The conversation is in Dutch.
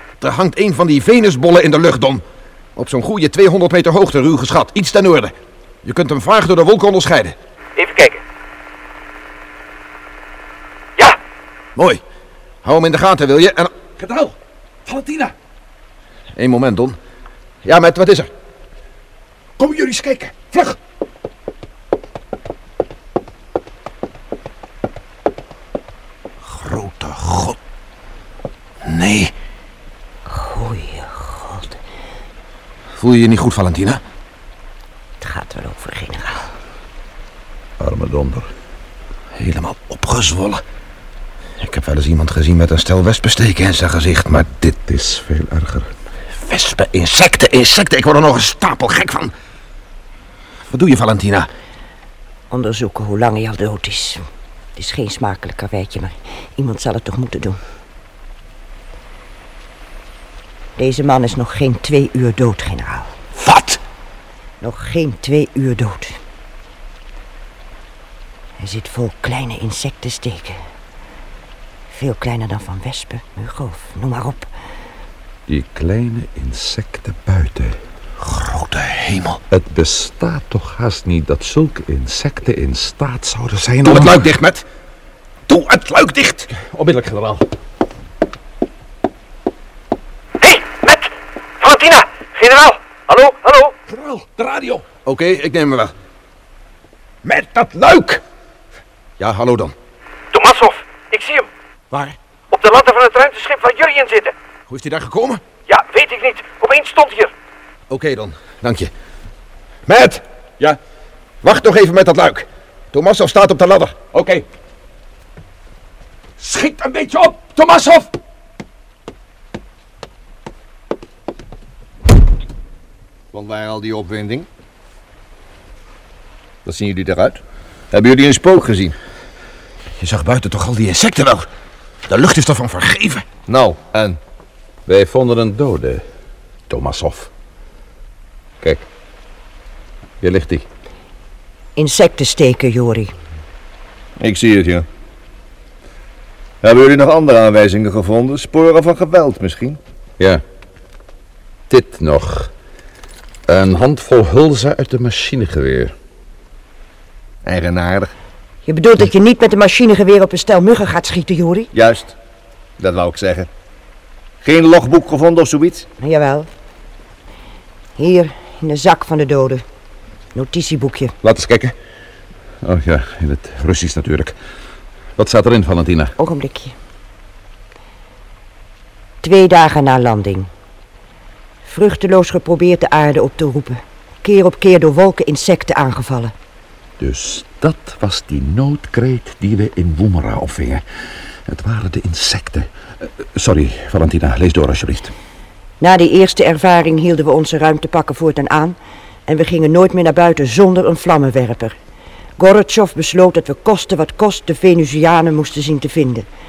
Er hangt een van die Venusbollen in de lucht, Don. Op zo'n goede 200 meter hoogte, ruw geschat. Iets ten noorden. Je kunt hem vaag door de wolken onderscheiden. Even kijken. Ja, Mooi. Hou hem in de gaten, wil je? En... Kadal, Valentina, Eén moment, Don. Ja, met wat is er? kom jullie eens kijken. Vlug. Grote god. Nee. Goeie god. Voel je je niet goed, Valentina? Het gaat wel over, generaal. Arme donder. Helemaal opgezwollen. Ik heb wel eens iemand gezien met een stel wespen steken in zijn gezicht, maar dit... Het is veel erger. Wespen, insecten, insecten. Ik word er nog een stapel gek van. Wat doe je, Valentina? Onderzoeken hoe lang hij al dood is. Het is geen smakelijk karweitje, maar iemand zal het toch moeten doen. Deze man is nog geen twee uur dood, generaal. Wat? Nog geen twee uur dood. Hij zit vol kleine insectensteken. Veel kleiner dan van wespen, muggen of noem maar op. Die kleine insecten buiten. Grote hemel. Het bestaat toch haast niet dat zulke insecten in staat zouden zijn Doe om... het luik dicht, met. Doe het luik dicht. Onmiddellijk, generaal. hé, hey, met Valentina, generaal. Hallo, hallo. Generaal, de radio. Oké, ik neem hem wel. Met dat luik. Ja, hallo dan. Tomassov, ik zie hem. Waar? Op de ladder van het ruimteschip waar jullie in zitten. Hoe is hij daar gekomen? Ja, weet ik niet. Opeens stond hij er. Oké dan, dank je. Matt, Ja, wacht nog even met dat luik. Tomassov staat op de ladder. oké. Schiet een beetje op, Tomassov. Want waar al die opwinding? Wat zien jullie eruit? Hebben jullie een spook gezien? Je zag buiten toch al die insecten wel? De lucht is toch van vergeven? Nou, en? Wij vonden een dode, Tomassov. Kijk. Hier ligt hij. Insectensteken, Jori. Ik zie het, ja. Hebben jullie nog andere aanwijzingen gevonden? Sporen van geweld misschien? Ja. Dit nog. Een handvol hulzen uit de machinegeweer. Eigenaardig. Je bedoelt dat je niet met een machinegeweer op een stel muggen gaat schieten, Jori? Juist. Dat wou ik zeggen. Geen logboek gevonden of zoiets? Jawel. Hier, in de zak van de doden. Notitieboekje. Laat eens kijken. Oh ja, in het Russisch natuurlijk. Wat staat erin, Valentina? Ogenblikje. Twee dagen na landing. Vruchteloos geprobeerd de aarde op te roepen. Keer op keer door wolken insecten aangevallen. Dus dat was die noodkreet die we in Woemera opvingen. Het waren de insecten. Eh, sorry, Valentina, lees door alsjeblieft. Na die eerste ervaring hielden we onze ruimtepakken voortaan aan en we gingen nooit meer naar buiten zonder een vlammenwerper. Gorotjov besloot dat we koste wat kost de Venusianen moesten zien te vinden.